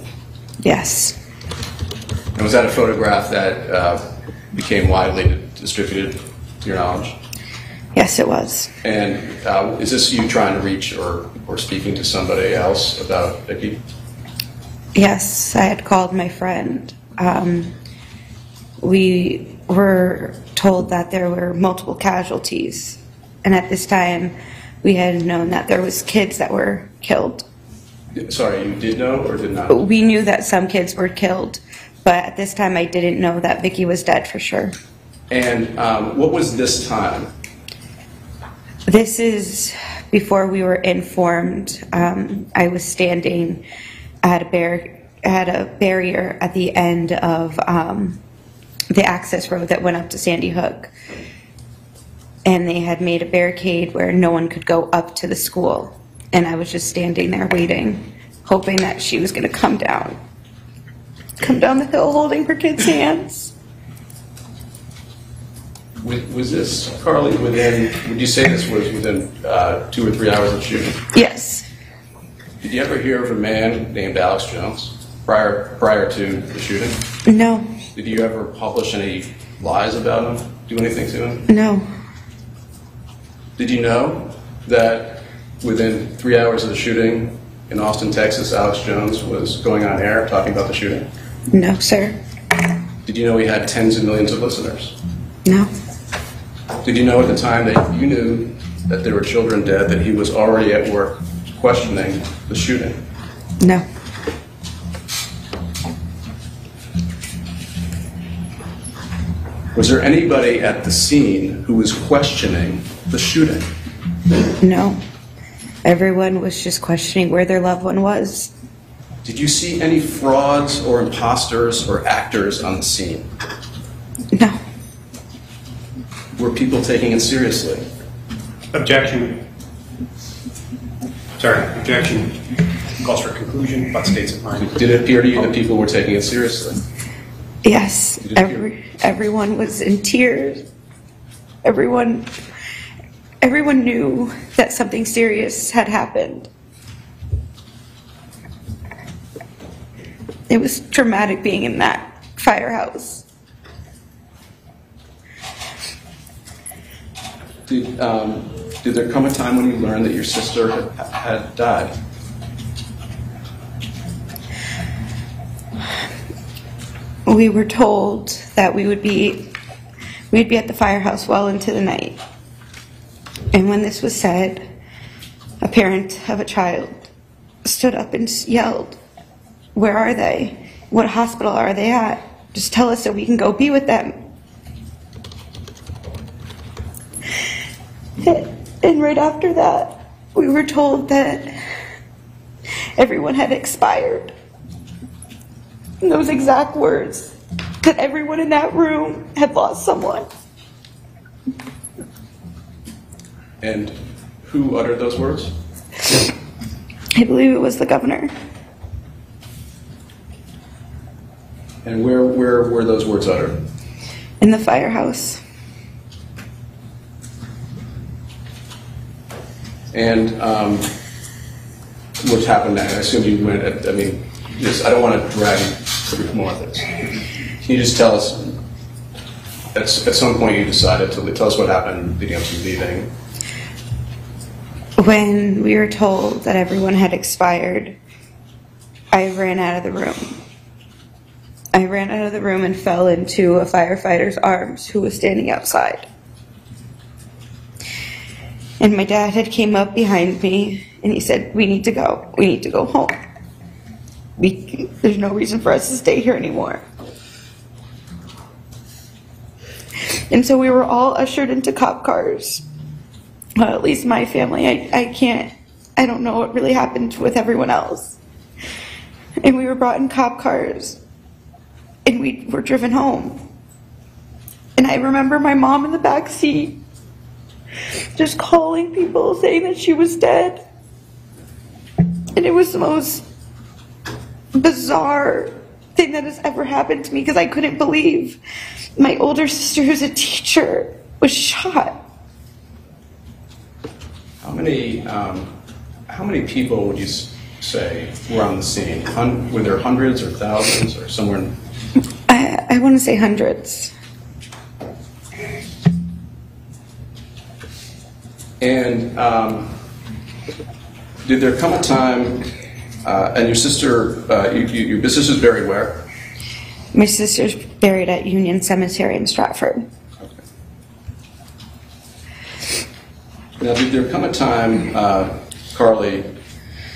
Yes. And was that a photograph that uh, became widely distributed, to your knowledge? Yes, it was. And uh, is this you trying to reach or, or speaking to somebody else about Vicky? Yes, I had called my friend. Um, we were told that there were multiple casualties, and at this time, we had known that there was kids that were killed. Sorry, you did know or did not? We knew that some kids were killed, but at this time, I didn't know that Vicky was dead for sure. And um, what was this time? This is before we were informed. Um, I was standing at a bar- had a barrier at the end of um, the access road that went up to Sandy Hook. And they had made a barricade where no one could go up to the school. And I was just standing there waiting, hoping that she was going to come down. Come down the hill holding her kids' hands. Was this, Carlee, within, would you say this was within uh, two or three hours of shooting? Yes. Did you ever hear of a man named Alex Jones prior, prior to the shooting? No. Did you ever publish any lies about him? Do anything to him? No. Did you know that within three hours of the shooting in Austin, Texas, Alex Jones was going on air talking about the shooting? No, sir. Did you know he had tens of millions of listeners? No. Did you know at the time that you knew that there were children dead that he was already at work questioning the shooting? No. Was there anybody at the scene who was questioning the shooting? No. Everyone was just questioning where their loved one was. Did you see any frauds or imposters or actors on the scene? No. Were people taking it seriously? Objection. Sorry, objection. Calls for a conclusion, but states of mind. Did it appear to you that people were taking it seriously? Yes. You did Every, everyone was in tears. Everyone, everyone knew that something serious had happened. It was traumatic being in that firehouse. Did, um, did there come a time when you learned that your sister had, had died? We were told that we would be, we'd be at the firehouse well into the night. And when this was said, a parent of a child stood up and yelled, Where are they? What hospital are they at? Just tell us so we can go be with them. And right after that, we were told that everyone had expired. In those exact words, that everyone in that room had lost someone. And who uttered those words? I believe it was the governor. And where, where were those words uttered? in the firehouse. And um, what happened? I assume you went, I mean, just, I don't want to drag you through more of this. Can you just tell us, at, at some point you decided to, tell us what happened leading up to leaving? When we were told that everyone had expired, I ran out of the room. I ran out of the room and fell into a firefighter's arms who was standing outside. And my dad had came up behind me and he said, "We need to go. We need to go home. We, there's no reason for us to stay here anymore." And so we were all ushered into cop cars. Well, at least my family. I, I can't, I don't know what really happened with everyone else. And we were brought in cop cars and we were driven home. And I remember my mom in the back seat just calling people saying that she was dead. And it was the most bizarre thing that has ever happened to me because I couldn't believe my older sister, who's a teacher, was shot. How many, um, how many people would you say were on the scene? Hun- Were there hundreds or thousands or somewhere? I, I want to say hundreds. And um, did there come a time, uh, and your sister, uh, you, you, your sister's buried where? My sister's buried at Union Cemetery in Stratford. Now, did there come a time, uh, Carlee,